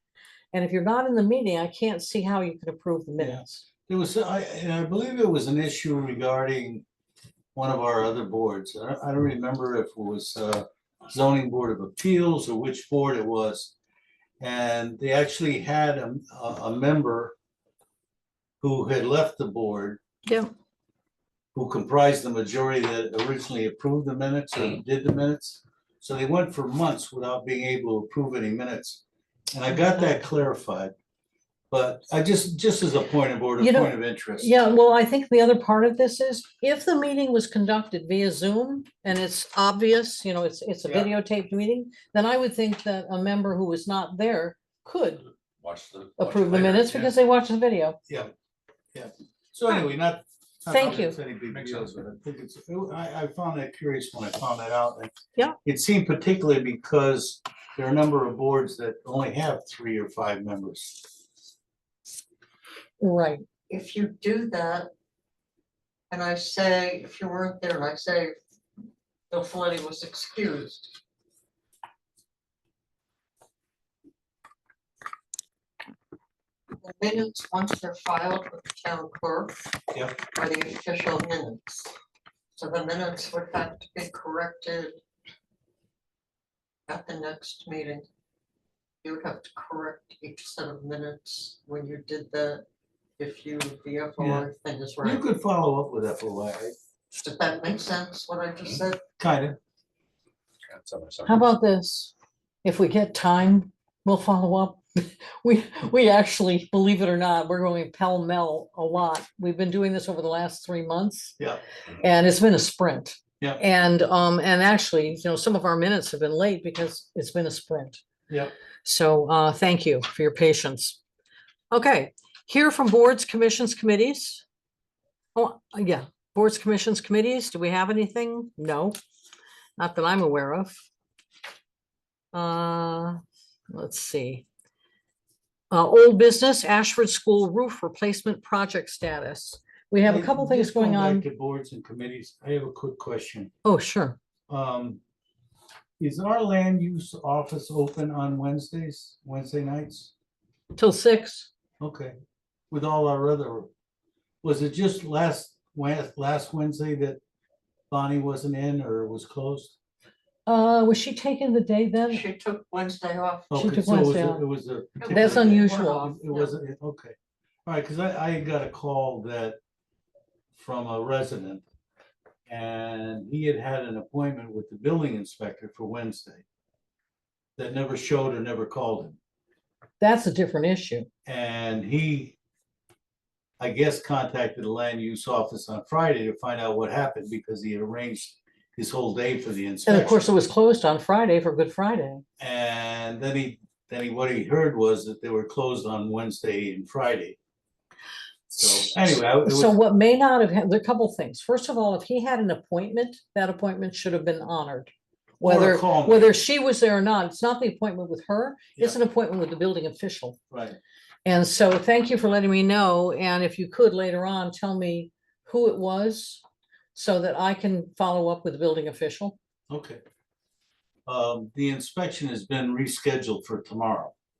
And if you're not in the meeting, I can't see how you can approve the minutes. There was, I, and I believe it was an issue regarding one of our other boards. I, I don't remember if it was, uh, zoning board of appeals or which board it was. And they actually had a, a a member who had left the board, Yeah. who comprised the majority that originally approved the minutes or did the minutes. So they went for months without being able to approve any minutes. And I got that clarified. But I just, just as a point of order, You know- point of interest. Yeah, well, I think the other part of this is if the meeting was conducted via Zoom and it's obvious, you know, it's, it's a Yeah. videotaped meeting, then I would think that a member who was not there could Watch the. watch approve the later, minutes yeah. because they watched the video. Yeah, yeah. So anyway, not. not Thank that you. it's any big Makes deal, sense. but I think it's, I, I found that curious when I found that out. and Yeah. It seemed particularly because there are a number of boards that only have three or five members. Right, if you do that. And I say, if you weren't there, and I say, Bill Folletti was excused. The Minutes, once they're filed with the town clerk. Yep. Are the official minutes. So the minutes would have to be corrected. At the next meeting. You would have to correct each set of minutes when you did that. If you, the FOI thing is You right. could follow up with FOI, Does that make sense, what I just said? kind of. That's on our side. how about this? If we get time, we'll follow up. We, we actually, believe it or not, we're going pell mell a lot. We've been doing this over the last three months. Yeah. And it's been a sprint. Yeah. And, um, and actually, you know, some of our minutes have been late because it's been a sprint. Yeah. So, uh, thank you for your patience. Okay, here from boards, commissions, committees. Oh, yeah, boards, commissions, committees, do we have anything? No, not that I'm aware of. Uh, let's see. Uh, old business, Ashford School roof replacement project status. We have a Hey, couple things just going going back on. To boards and committees, I have a quick question. Oh, sure. Um, is our land use office open on Wednesdays, Wednesday nights? Till six. Okay, with all our other, was it just last, Wed- last Wednesday that Bonnie wasn't in or was closed? Uh, was she taking the day then? She took Wednesday off. Mm-hmm. Oh, She Okay, took so it was Wednesday a- off. It was a. That's particular day. unusual. It wasn't, okay, all right, because I, I got a call that from a resident. And he had had an appointment with the building inspector for Wednesday. That never showed or never called him. That's a different issue. And he, I guess, contacted the land use office on Friday to find out what happened because he had arranged his whole day for the And inspection. of course, it was closed on Friday for Good Friday. And then he, then he, what he heard was that they were closed on Wednesday and Friday. So anyway, I- it So was, what may not have, had- there are a couple things. First of all, if he had an appointment, that appointment should have been honored. Or a Whether, call me. whether she was there or not, it's not the appointment with her, it's Yeah. an appointment with the building official. right, And so thank you for letting me know. And if you could later on, tell me who it was so that I can follow up with the building official. okay. Um, the inspection has been rescheduled for tomorrow.